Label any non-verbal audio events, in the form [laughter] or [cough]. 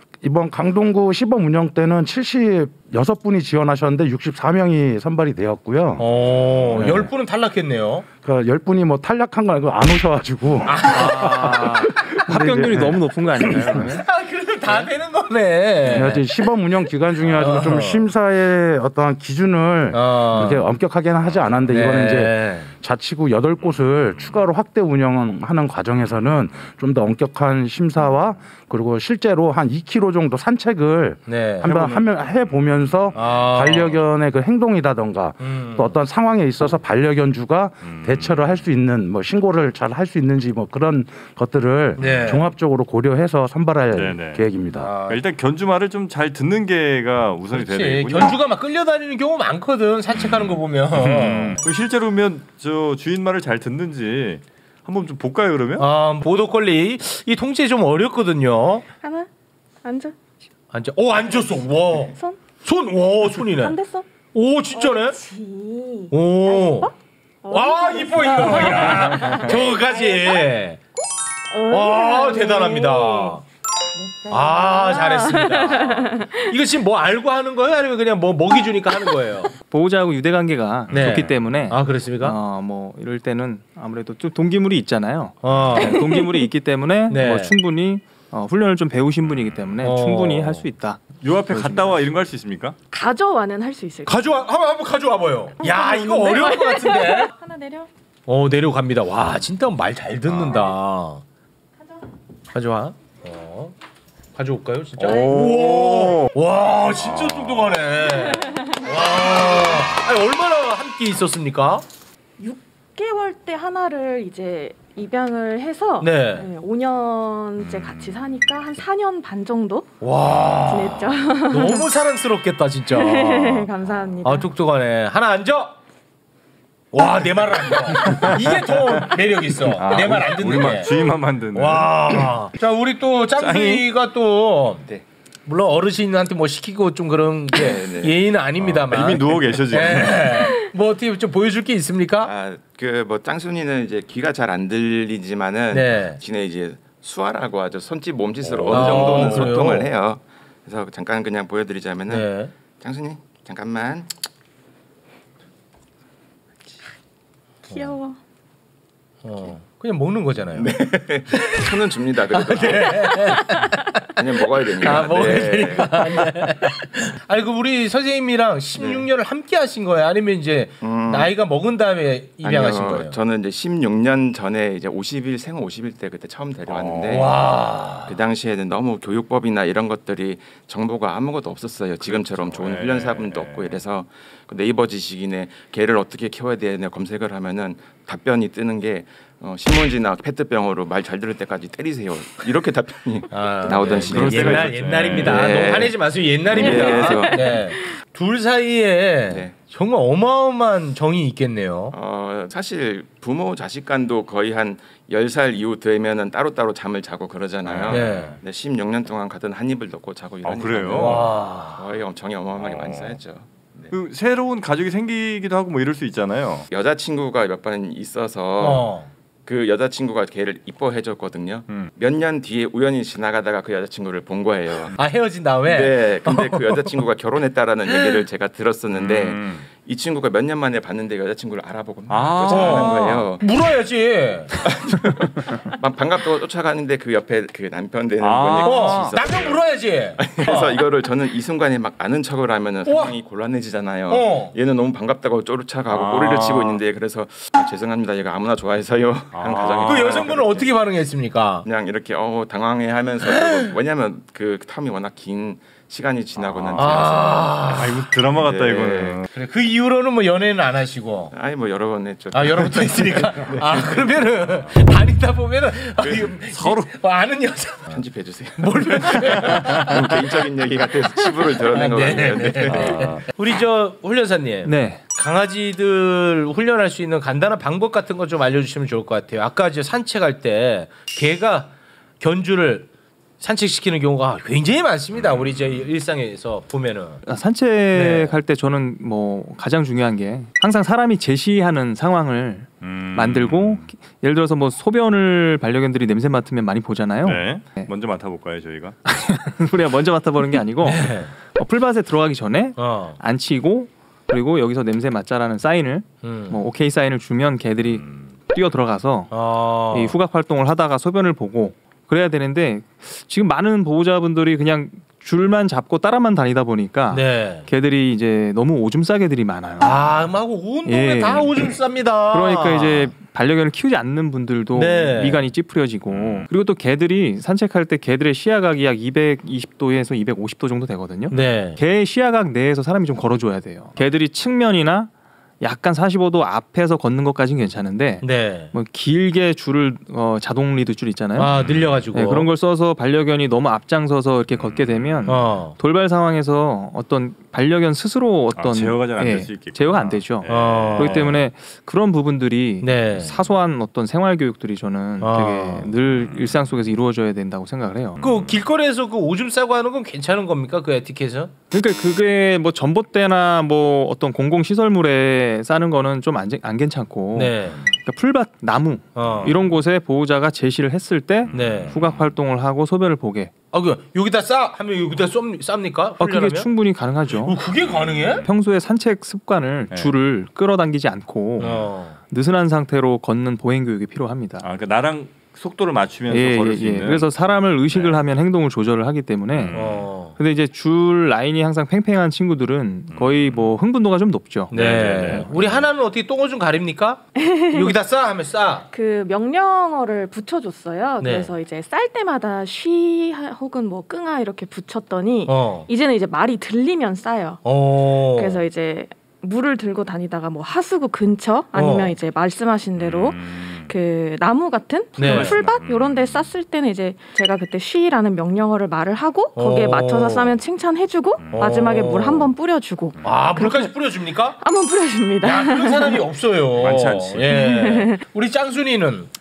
이번 강동구 시범 운영 때는 76분이 지원하셨는데 64명이 선발이 되었고요. 어, 네. 열 분은 탈락했네요. 그 10분이 뭐 탈락한 거 아니고 안 오셔가지고 아, [laughs] 합격률이 너무 높은 거 아닌가요? 다 되는 거네. 아직 시범 운영 기간 중이어서 좀 어. 심사의 어떠한 기준을 어. 그렇게 엄격하게는 하지 않았는데 이거는 이제 네. 자치구 여덟 곳을 추가로 확대 운영하는 과정에서는 좀 더 엄격한 심사와 그리고 실제로 한 2km 정도 산책을 네. 한번 하면 해 보면서 아. 반려견의 그 행동이라던가 음. 또 어떤 상황에 있어서 반려견주가 대처를 할 수 있는 뭐 신고를 잘 할 수 있는지 뭐 그런 것들을 네. 종합적으로 고려해서 선발할 네네. 계획입니다. 아, 그러니까 일단 견주 말을 좀 잘 듣는 게가 우선이. 되겠군요. 견주가 막 끌려다니는 경우 많거든. 산책하는 거 보면. 음. 그리고 실제로 보면 저 주인 말을 잘 듣는지 한번 좀 볼까요 그러면? 아, 보도콜리 이 통제 좀 어렵거든요. 하나, 앉아, 앉아. 오, 앉았어. 와. 손, 손, 와, 손이네. 안 됐어. 오, 진짜네. 오. 어, 와, 이뻐 이거. 야, 저거까지. 와, 대단합니다. 아, 잘했습니다. [laughs] 이거 지금 뭐 알고 하는 거예요? 아니면 그냥 뭐 먹이 주니까 하는 거예요? 보호자하고 유대 관계가 네. 좋기 때문에 아, 그렇습니까? 어, 뭐 이럴 때는 아무래도 좀 동기물이 있잖아요. 어. 네, 동기물이 있기 때문에 [laughs] 네. 뭐 충분히 어, 훈련을 좀 배우신 분이기 때문에 어. 충분히 할 수 있다. 요 앞에 갔다 와 이런 거 할 수 있습니까? 가져와는 할 수 있을 거예요. 가져와 한번 한번 가져와 봐요. 야, 이거 네. 어려울 것 같은데. [laughs] 하나 내려. 어, 내려갑니다. 와, 진짜 말 잘 듣는다. 가져와. 어. 가져올까요, 진짜? 오. 와, 진짜 똑똑하네. 와. 아니, 얼마나 함께 있었습니까? 6개월 때 하나를 이제 입양을 해서 네. 네, 5년째 같이 사니까 한 4년 반 정도 와. 지냈죠. 너무 사랑스럽겠다, 진짜. [laughs] 네, 감사합니다. 아, 똑똑하네. 하나 앉아. 와 내 말을 안 들어. 이게 더 매력 있어. 내말 안 듣는 아, 우리만 게. 주의만 만드는. 와. 자 우리 또 짱이가 또 네. 물론 어르신한테 뭐 시키고 좀 그런 게 네, 네. 예의는 아닙니다만. 이미 누워 계셔 지금. 네. 뭐 어떻게 좀 보여줄 게 있습니까? 아 그 뭐 짱순이는 이제 귀가 잘 안 들리지만은 네. 지네 이제 수화라고 하죠. 손짓 몸짓으로 아, 어느 정도는 그래요? 소통을 해요. 그래서 잠깐 그냥 보여드리자면은 네. 짱순이 잠깐만 귀여워. 어. 그냥 먹는 거잖아요. [laughs] 손은 줍니다. 그래도 그냥 먹어야 되니까. 네. 아, 먹어야 네. 되니까. 아니 그 우리 선생님이랑 16년을 함께 하신 거예요? 아니면 이제 음. 나이가 먹은 다음에 입양하신 아니요, 거예요? 저는 이제 16년 전에 이제 50일 생후 50일 때 그때 처음 데려왔는데 와. 그 당시에는 너무 교육법이나 이런 것들이 정보가 아무것도 없었어요. 지금처럼 좋은 네. 훈련 사분도 없고 이래서 그 네이버 지식인에 개를 어떻게 키워야 되냐 검색을 하면은 답변이 뜨는 게 어, 신문지나 페트병으로 말 잘 들을 때까지 때리세요. 이렇게 답변이 아, 나오던 네. 시절. 때가 옛날 있었죠. 옛날입니다. 네. 너무 화내지 마세요. 옛날입니다. 네, 그래서- 네. 둘 사이에 네. 정말 어마어마한 정이 있겠네요. 어, 사실 부모 자식 간도 거의 한 10살 이후 되면은 따로따로 잠을 자고 그러잖아요. 네. 근데 16년 동안 가든 한 입을 넣고 자고 이러니까 그래요? 와. 거의 정이 어마어마하게 많이 쌓였죠. 네. 그 새로운 가족이 생기기도 하고 뭐 이럴 수 있잖아요. 여자친구가 몇 번 있어서 어. 그 여자친구가 걔를 이뻐해줬거든요. 음. 몇년 뒤에 우연히 지나가다가 그 여자친구를 본 거예요. 아 헤어진 다음에 네, 근데 그 [laughs] 여자친구가 결혼했다라는 얘기를 제가 들었었는데 음. 이 친구가 몇 년 만에 봤는데 여자친구를 알아보고 막 아. 쫓아가는 거예요. 물어야지. [laughs] 막 반갑다고 쫓아가는데 그 옆에 그 남편 되는 아. 분이 어, 있었어요. 남편 물어야지. 그래서 이거를 저는 이 순간에 막 아는 척을 우와. 상황이 곤란해지잖아요. 어. 얘는 너무 반갑다고 쫓아가고 아. 꼬리를 치고 있는데 그래서 아, 죄송합니다. 얘가 아무나 좋아해서요. 하는 아. 가정이 그. 여성분은 어떻게 반응했습니까? 그냥 이렇게 어 당황해하면서 [laughs] 왜냐면 그 텀이 워낙 긴 시간이 지나고 난 뒤라서 아, 아 이거 드라마 같다 네. 이거는. 그래 그 이후로는 뭐 연애는 안 하시고. 아니 뭐 여러 번 했죠. 아 여러 번도 있으니까. [laughs] 아 그러면은 다니다 보면은 아, 이거 [laughs] 서로. 어, 아는 여자. 편집해 주세요. [laughs] 뭘 너무 개인적인 얘기 같아서 치부를 드러낸 것 네, 같네요. 네. 네. 아. 우리 저 훈련사님. 네. 강아지들 훈련할 수 있는 간단한 방법 같은 거 좀 알려주시면 좋을 것 같아요. 아까 이제 산책할 때 개가 견주를 산책시키는 경우가 굉장히 많습니다. 우리 이제 일상에서 보면은. 아, 산책할 때 저는 뭐 가장 중요한 게 항상 사람이 제시하는 상황을 음. 만들고 예를 들어서 뭐 소변을 반려견들이 냄새 맡으면 많이 보잖아요. 네. 네. 먼저 맡아볼까요 저희가? [laughs] 우리가 먼저 맡아보는 게 아니고 어, 풀밭에 들어가기 전에 어. 앉히고 그리고 여기서 냄새 맡자라는 사인을 음. 뭐 오케이 사인을 주면 개들이 뛰어 들어가서 어. 이 후각 활동을 하다가 소변을 보고 그래야 되는데 지금 많은 보호자분들이 그냥 줄만 잡고 따라만 다니다 보니까 네. 개들이 이제 너무 오줌 싸개들이 많아요. 아, 막 온 동네 예. 다 오줌 쌉니다. 그러니까 이제 반려견을 키우지 않는 분들도 네. 미간이 찌푸려지고 음. 그리고 또 개들이 산책할 때 개들의 시야각이 약 220도에서 250도 정도 되거든요. 네. 개 시야각 내에서 사람이 좀 걸어줘야 돼요. 개들이 측면이나 약간 45도 앞에서 걷는 것까지는 괜찮은데 네. 뭐 길게 줄을 어, 자동 리드 줄 있잖아요. 아, 늘려가지고. 네, 그런 걸 써서 반려견이 너무 앞장서서 이렇게 걷게 되면 어. 돌발 상황에서 어떤 반려견 스스로 어떤 아, 제어가 잘 안될 예, 수 있겠구나. 제어가 안 되죠. 예. 어. 그렇기 때문에 그런 부분들이 네. 사소한 어떤 생활 교육들이 저는 아. 되게 늘 일상 속에서 이루어져야 된다고 생각을 해요. 그 길거리에서 그 오줌 싸고 하는 건 괜찮은 겁니까? 그 에티켓은? 그러니까 그게 뭐 전봇대나 뭐 어떤 공공 시설물에 싸는 거는 좀안 안 괜찮고 네. 그러니까 풀밭, 나무 어. 이런 곳에 보호자가 제시를 했을 때 네. 후각 활동을 하고 소변을 보게. 아, 그 여기다 싸 하면 여기다 쏩, 쌉니까? 아, 그게? 충분히 가능하죠. 어, 그게 가능해? 평소에 산책 습관을 네. 줄을 끌어당기지 않고 어. 느슨한 상태로 걷는 보행 교육이 필요합니다. 아, 그러니까 나랑 속도를 맞추면서 예, 걸을 예, 수 예. 있는. 그래서 사람을 의식을 네. 하면 행동을 조절을 하기 때문에 음. 어. 근데 이제 줄 라인이 항상 팽팽한 친구들은 거의 뭐 흥분도가 좀 높죠. 네. 네, 네. 우리 하나는 어떻게 똥오줌 가립니까? [laughs] 여기다 싸 하면 싸. 그 명령어를 붙여줬어요. 네. 그래서 이제 쌀 때마다 쉬 하- 혹은 뭐 끙아 이렇게 붙였더니 어. 이제는 이제 말이 들리면 싸요. 어. 그래서 이제 물을 들고 다니다가 뭐 하수구 근처 아니면 어. 이제 말씀하신 대로 음. 그 나무 같은 네. 풀밭 음. 이런 데 쌌을 때는 이제 제가 그때 쉬라는 명령어를 말을 하고 거기에 오. 맞춰서 싸면 칭찬해주고 음. 마지막에 오. 물한 번 뿌려주고 아 물까지 뿌려줍니까? 한 번 뿌려줍니다. 야 그런 사람이 없어요. 많지 않지. 예. [laughs] 우리 짱순이는